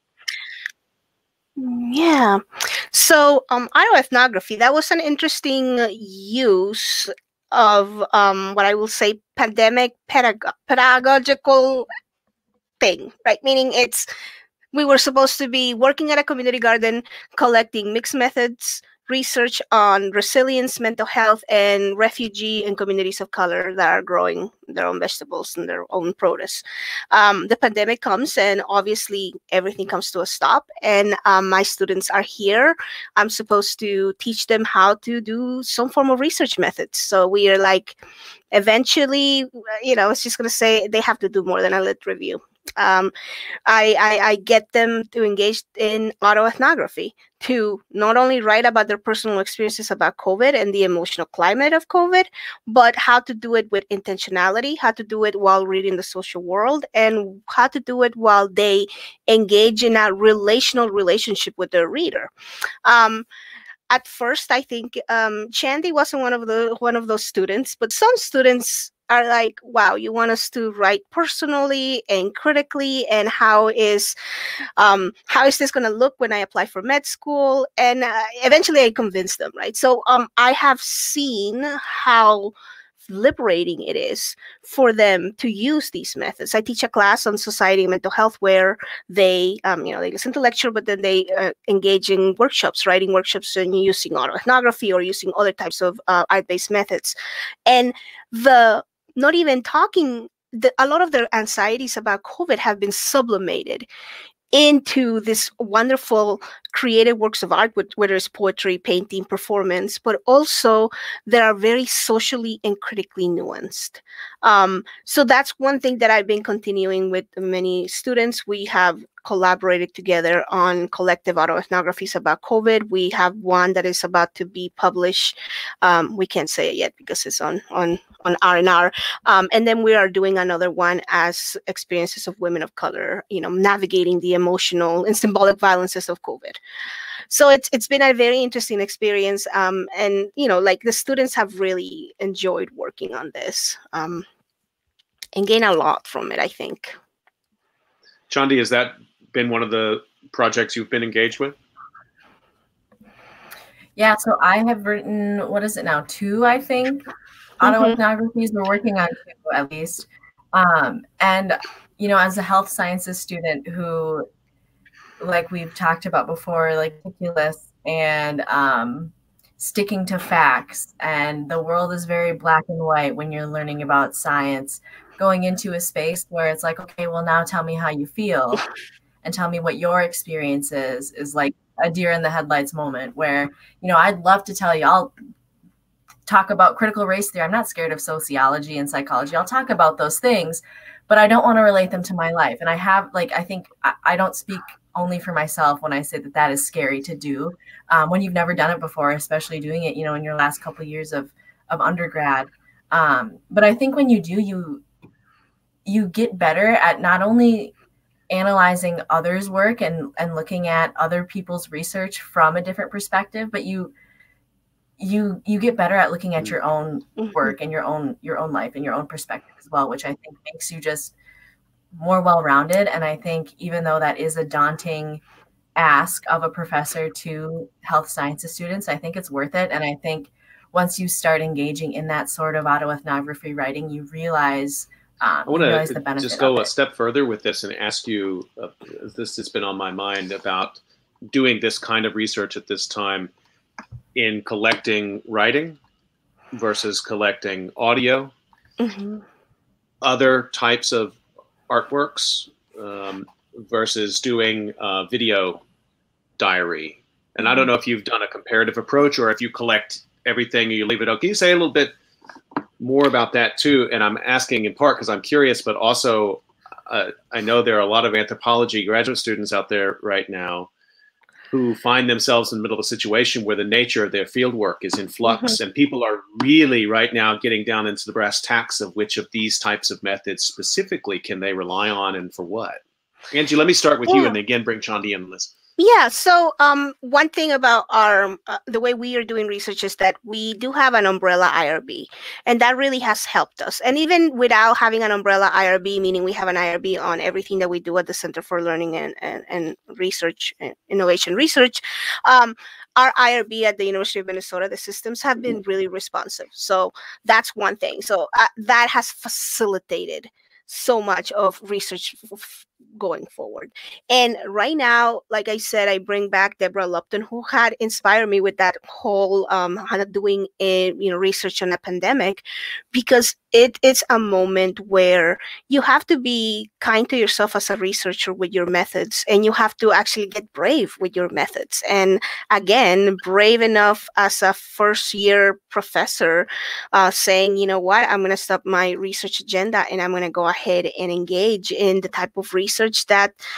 Yeah. So um, autoethnography, that was an interesting use of um, what I will say pandemic pedag- pedagogical thing, right? Meaning it's we were supposed to be working at a community garden collecting mixed methods research on resilience, mental health, and refugee and communities of color that are growing their own vegetables and their own produce. Um, the pandemic comes, and obviously everything comes to a stop. And um, my students are here. I'm supposed to teach them how to do some form of research methods. So we are like, eventually, you know, I was just going to say they have to do more than a lit review um, I, I, I, get them to engage in autoethnography to not only write about their personal experiences about COVID and the emotional climate of COVID, but how to do it with intentionality, how to do it while reading the social world, and how to do it while they engage in a relational relationship with their reader. Um, at first, I think um, Chandi wasn't one of the one of those students, but some students are like, wow, you want us to write personally and critically, and how is um, how is this going to look when I apply for med school? And uh, eventually, I convinced them, right? So um, I have seen how liberating it is for them to use these methods. I teach a class on society and mental health where they, um, you know, they listen to lecture, but then they uh, engage in workshops, writing workshops and using autoethnography or using other types of uh, art-based methods. And the not even talking the, a lot of their anxieties about covid have been sublimated into this wonderful creative works of art, whether it's poetry, painting, performance, but also they are very socially and critically nuanced. Um, so that's one thing that I've been continuing with many students. We have collaborated together on collective autoethnographies about COVID. We have one that is about to be published. Um, we can't say it yet because it's on on on R&R. Um, and then we are doing another one as experiences of women of color, you know, navigating the emotional and symbolic violences of COVID. So it's it's been a very interesting experience. Um, and you know, like the students have really enjoyed working on this um, and gain a lot from it, I think. Chandi, has that been one of the projects you've been engaged with? Yeah, so I have written, what is it now, two, I think, mm-hmm. autoethnographies. We're working on two at least. Um, and, you know, as a health sciences student who, like we've talked about before, like meticulous and um, sticking to facts, and the world is very black and white when you're learning about science. Going into a space where it's like, okay, well, now tell me how you feel and tell me what your experience is, is like a deer in the headlights moment where, you know, I'd love to tell you, I'll talk about critical race theory. I'm not scared of sociology and psychology. I'll talk about those things, but I don't want to relate them to my life. And I have, like, I think I, I don't speak only for myself when I say that that is scary to do um, when you've never done it before, especially doing it, you know, in your last couple of years of of undergrad. Um, but I think when you do, you you get better at not only analyzing others' work and and looking at other people's research from a different perspective, but you you you get better at looking at mm. your own mm-hmm. work and your own your own life and your own perspective as well which i think makes you just more well-rounded and i think even though that is a daunting ask of a professor to health sciences students i think it's worth it and i think once you start engaging in that sort of autoethnography writing you realize um, I want to just go a step further with this and ask you. Uh, this has been on my mind about doing this kind of research at this time in collecting writing versus collecting audio, mm-hmm. other types of artworks um, versus doing video diary And I don't know if you've done a comparative approach or if you collect everything or you leave it out. Can you say a little bit more about that too? And I'm asking in part because I'm curious, but also uh, I know there are a lot of anthropology graduate students out there right now who find themselves in the middle of a situation where the nature of their fieldwork is in flux mm-hmm. and people are really right now getting down into the brass tacks of which of these types of methods specifically can they rely on and for what angie let me start with yeah. you and again bring chandi in this yeah. So um, one thing about our uh, the way we are doing research is that we do have an umbrella IRB, and that really has helped us. And even without having an umbrella IRB, meaning we have an IRB on everything that we do at the Center for Learning and and, and Research and Innovation Research, um, our IRB at the University of Minnesota, the systems have been really responsive. So that's one thing. So uh, that has facilitated so much of research going forward. And right now, like I said, I bring back Deborah Lupton, who had inspired me with that whole um, doing a, you know research on a pandemic, because it is a moment where you have to be kind to yourself as a researcher with your methods, and you have to actually get brave with your methods. And again, brave enough as a first year professor, uh, saying, you know what, I'm going to stop my research agenda and I'm going to go ahead and engage in the type of research research that